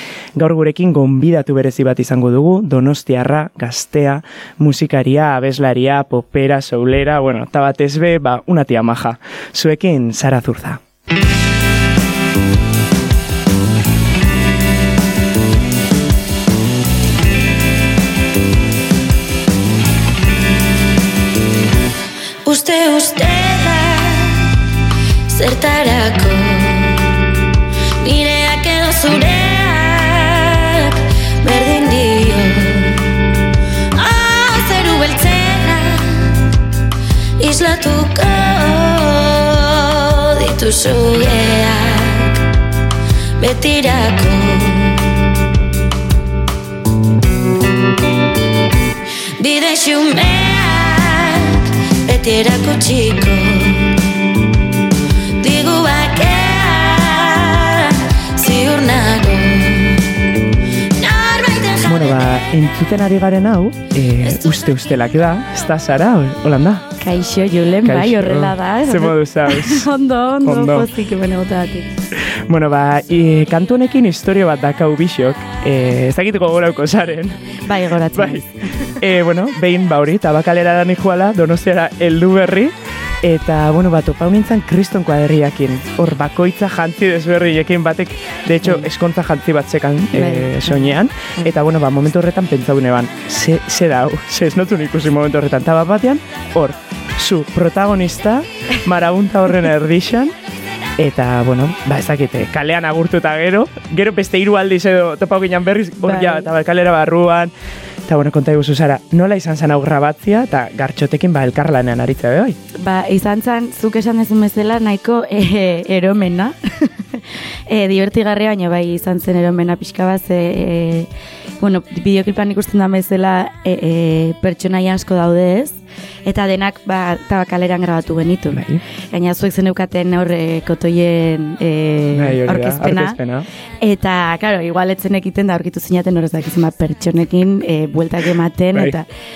Gaur gurekin gonbidatu berezi bat izango dugu, donostiarra, gaztea, musikaria, abeslaria, popera, soulera, bueno, eta bat ezbe, ba, una tia maja. Zuekin, Sara Zurza. Uste uste da Zertarako. Nireak edo zureak Berdin dio. Ah, zeru beltzera Islatuko Dituzu geak Betirako Bide xumeak Beti erakutsiko Digu bakea Ziur nago Bueno, ba, entzuten ari garen hau, e, uste ustelak da, ez da, Sara, holanda? Kaixo, Julen, bai, horrela da. Ze modu zauz. ondo, ondo, Ondo. pozik hemen egotatik. bueno, ba, e, kantu honekin historio bat dakau bisok, e, ez dakituko gorauko zaren. Bai, goratzen. Bai. E, bueno, behin ba hori, tabakalera da nijuala, donostiara heldu berri, eta, bueno, bat, opau nintzen kriston kuadriakin. Hor, bakoitza jantzi desberriekin batek, de hecho, eskontza jantzi bat zekan e, Bai. soinean, eta, bueno, ba, momentu horretan pentsaune ban, ze, ze dau, ze ez notun ikusi momentu horretan, eta bat batean, hor, zu protagonista, marabunta horren erdixan, Eta, bueno, ba, ez dakite, kalean agurtu eta gero, gero beste hiru aldiz edo topau ginen berriz, hor Bai. ja, eta ba, kalera barruan, eta, bueno, konta iguzu zara, nola izan zen hau grabatzia, eta gartxotekin, ba, elkarlanean aritzea, be, bai? Ba, izan zen, zuk esan dezun bezala, nahiko e, eromena. e, divertigarria, baina bai izan zen eromena pixka bat, ze, e, bueno, bideoklipan ikusten da bezala e, e, pertsonaia asko daude ez, eta denak ba, tabakaleran grabatu genitu. Bai. Gaina zuek zeneukaten horre kotoien e, Bai, orkezpena. aurkezpena. Eta, claro, igual etzen ekiten da aurkitu zinaten horrez dakizun bat pertsonekin e, bueltak ematen, Bai. eta